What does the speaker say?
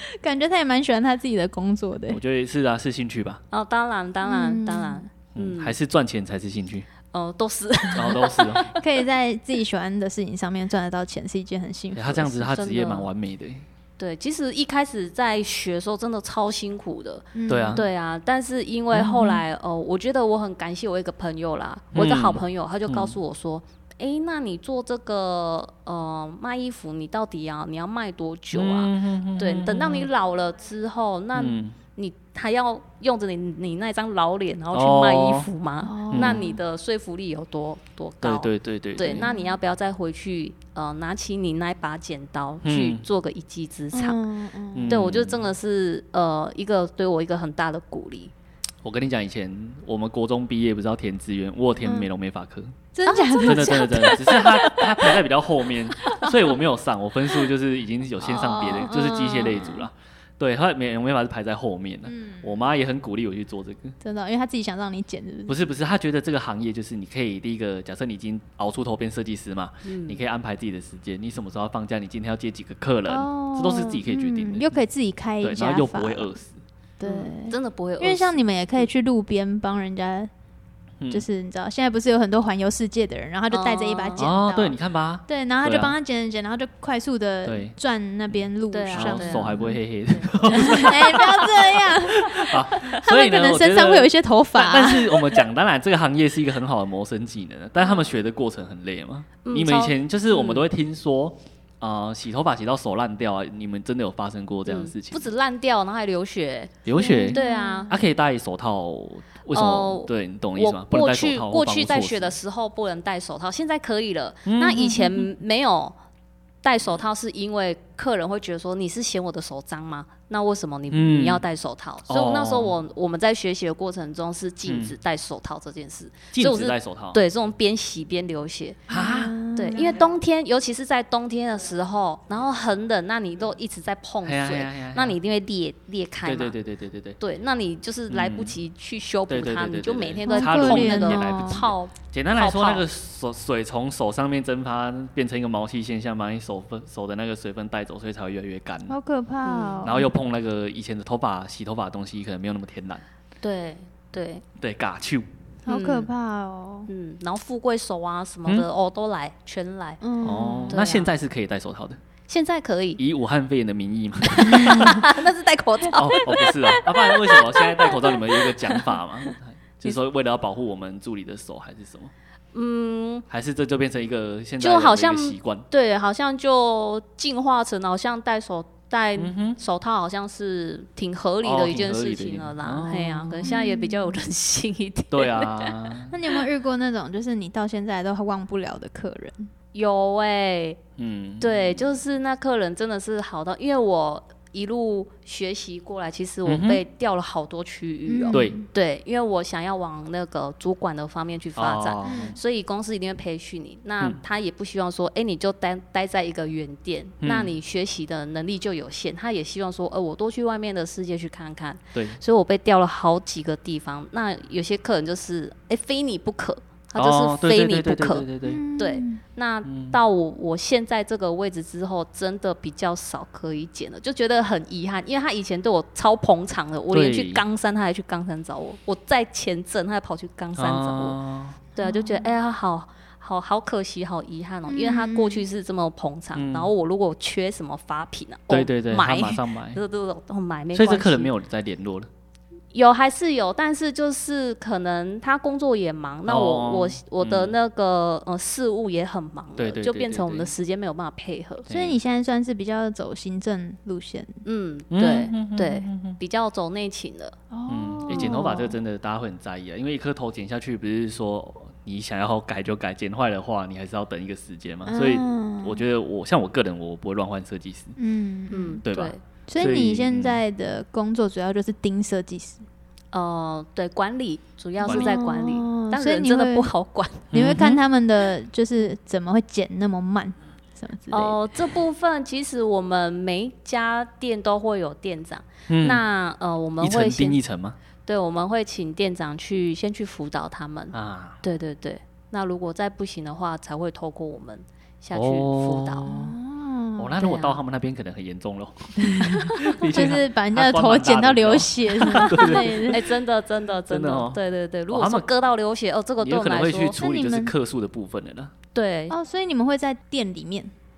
感觉他也蛮喜欢他自己的工作的我。觉得是啊，是兴趣吧。哦，当然，当然，嗯当然，嗯，嗯还是赚钱才是兴趣。呃，都是 然后都是 哦、可以在自己喜欢的事情上面赚得到钱，是一件很幸福欸的事。哦他这样子，他真职业的蛮完美的欸、对。其实一开始在学的时候真的超辛苦的，嗯对啊对啊。但是因为后来哦、呃我觉得我很感谢我一个朋友啦，我一嗯个好朋友，他就告诉我说。诶，那你做这个呃卖衣服，你到底要你要卖多久啊？嗯对，等到你老了之后，那嗯你还要用着你你那张老脸，然后去卖衣服吗？哦那你的说服力有多多高？对对对对对那你要不要再回去呃拿起你那把剪刀去嗯做个一技之长？嗯嗯嗯对我就真的是呃一个对我一个很大的鼓励。我跟你讲，以前我们国中毕业不是要填志愿，我有填嗯美容美发科，真啊假真的的真的真的，只是他他排在比较后面，所以我没有上，我分数就是已经有先上别的哦，就是机械类组啦。对，后来美容美发是排在后面的。嗯，我妈也很鼓励我去做这个，真的，因为他自己想让你剪，是不是？不是不是，她觉得这个行业就是你可以第一个，假设你已经熬出头变设计师嘛，嗯你可以安排自己的时间，你什么时候要放假，你今天要接几个客人，这都是自己可以决定哦嗯的，又可以自己开一对，家，然后又不会。饿死，对，嗯真的不会饿死，嗯因为像你们也可以去路边帮人家，嗯就是你知道，现在不是有很多环游世界的人，然后他就带着一把剪刀哦，，对，你看吧，对，然后他对就啊帮他剪剪剪，然后就快速的对转那边路对啊然上后对，啊哦手还不会黑黑的， 哎，不要这 样，他所以们呢可能我身觉上得会有一些头发但但啊。是我们讲，当然这个行业是一个很好的谋生技能，但他们学的过程很累嘛。嗯你们以超前就是我们都会听说，呃，洗头发洗到手烂掉啊，你们真的有发生过这样的事情？不止烂掉，然后还流血。流血， 对啊，他可以戴手套，为什么哦？对你懂我意思我吗？不能过戴手去套，过防去护在措学施嗯的时候不能戴手套，现在可以了。那以前没有戴手套，是因为客人会觉得说你是嫌我的手脏吗？那为什么你、嗯你要戴手套？所以我那时候我我们在学习的过程中是禁止戴手套这件事，所以禁我止是戴手套，对这种边洗边流血，啊，嗯对，因为冬天尤其是在冬天的时候，然后很冷，那你都一直在碰哎呀哎呀水，哎呀那你一定会裂裂开嘛。对对对对对对对。对，那你就是来不及去修补对对对它，对你对就对每天都对在擦好可碰轮那怜也个来不及。泡简单来说，泡泡那个手水从手上面蒸发，变成一个毛细现象，把你手分手的那个水分带走，所以才会越来越干。好可怕哦！嗯然后又碰那个以前的头发洗头发的东西，可能没有那么天然。对对，对，嘎啾，好可怕哦。嗯，然后富贵手啊什嗯么的、哦都来，全来。嗯，哦，对啊那现在是可以戴手套的，现在可以， 以武汉肺炎的名义嘛？那是戴口罩。 哦，哦，不是啊，啊，不然为什么现在戴口罩？你们有一个讲法吗？就是说为了要保护我们助理的手，还是什么？嗯，还是这就变成一个现在就好人的一像个习惯，对，好像就进化成好像戴手戴嗯手套，好像是挺合理哦的一件挺合理事的一情件了啦哦。哎呀、可能现在也比较有人性 一点。对 啊，那你有没有遇过那种就是你到现在都忘不了的客人？有哎、嗯，对，就是那客人真的是好到，因为我一路学习过来，其实我嗯哼被调了好多区域哦、嗯对，对，因为我想要往那个主管的方面去发展，哦所以公司一定会培训你。那嗯他也不希望说，哎、你就待待在一个原点，嗯那你学习的能力就有限。他也希望说，呃，我多去外面的世界去看看。对，所以我被调了好几个地方。那有些客人就是，哎、非你不可，他哦就是对非对你对不对嗯可对。对对对，对那到我我现在这个位置之后，真的比较少可以剪了，就觉得很遗憾，因为他以前对我超捧场的，我连对去冈山他还去冈山找我，我在前镇他还跑去冈山找我，啊对啊，就觉得哎呀、好好好可惜，好遗憾哦，因为他过去是这么捧场，嗯然后我如果缺什么发品啊，对哦对对，他买马 上买， 这都都买没所关以系，这客人没有再联络了，有还是有，但是就是可能他工作也忙，那我、哦我我的嗯那个、呃事务也很忙了，对对对就变成我们的对对时间没有办法配合。所以你现在算是比较走行政路线嗯，嗯对对，比较走内勤的，哦嗯，诶剪头发这个真的大家会很在意啊，因为一颗头剪下去，不是说你想要改就改，剪坏的话你还是要等一个时间嘛。啊所以嗯我觉得我像我个人，我不会乱换设计师。嗯嗯，嗯，对吧所以你嗯现在的工作主要就是盯设计师，呃，对，管理主要是在管理，哦但所以人你真会的不好管。你会嗯看他们的就是怎么会剪那么慢，什么之类的。哦、这部分其实我们每一家店都会有店长，嗯那呃，我们一层会定先一层吗？对，我们会请店长去先去辅导他们。啊，对对对，那如果再不行的话，才会透过我们下去辅导。啊哦嗯哦，那如果对啊到他们那边可能很严重 喽，就是把人家的头剪到流血什 么之类的。 哎，真的，真 的，真的真的哦，对对对。如他果们说割到流血，哦，这个 你对有我可们能来会去说，处理就那你是们客诉的部分的了。对，哦，所以你们会在店里面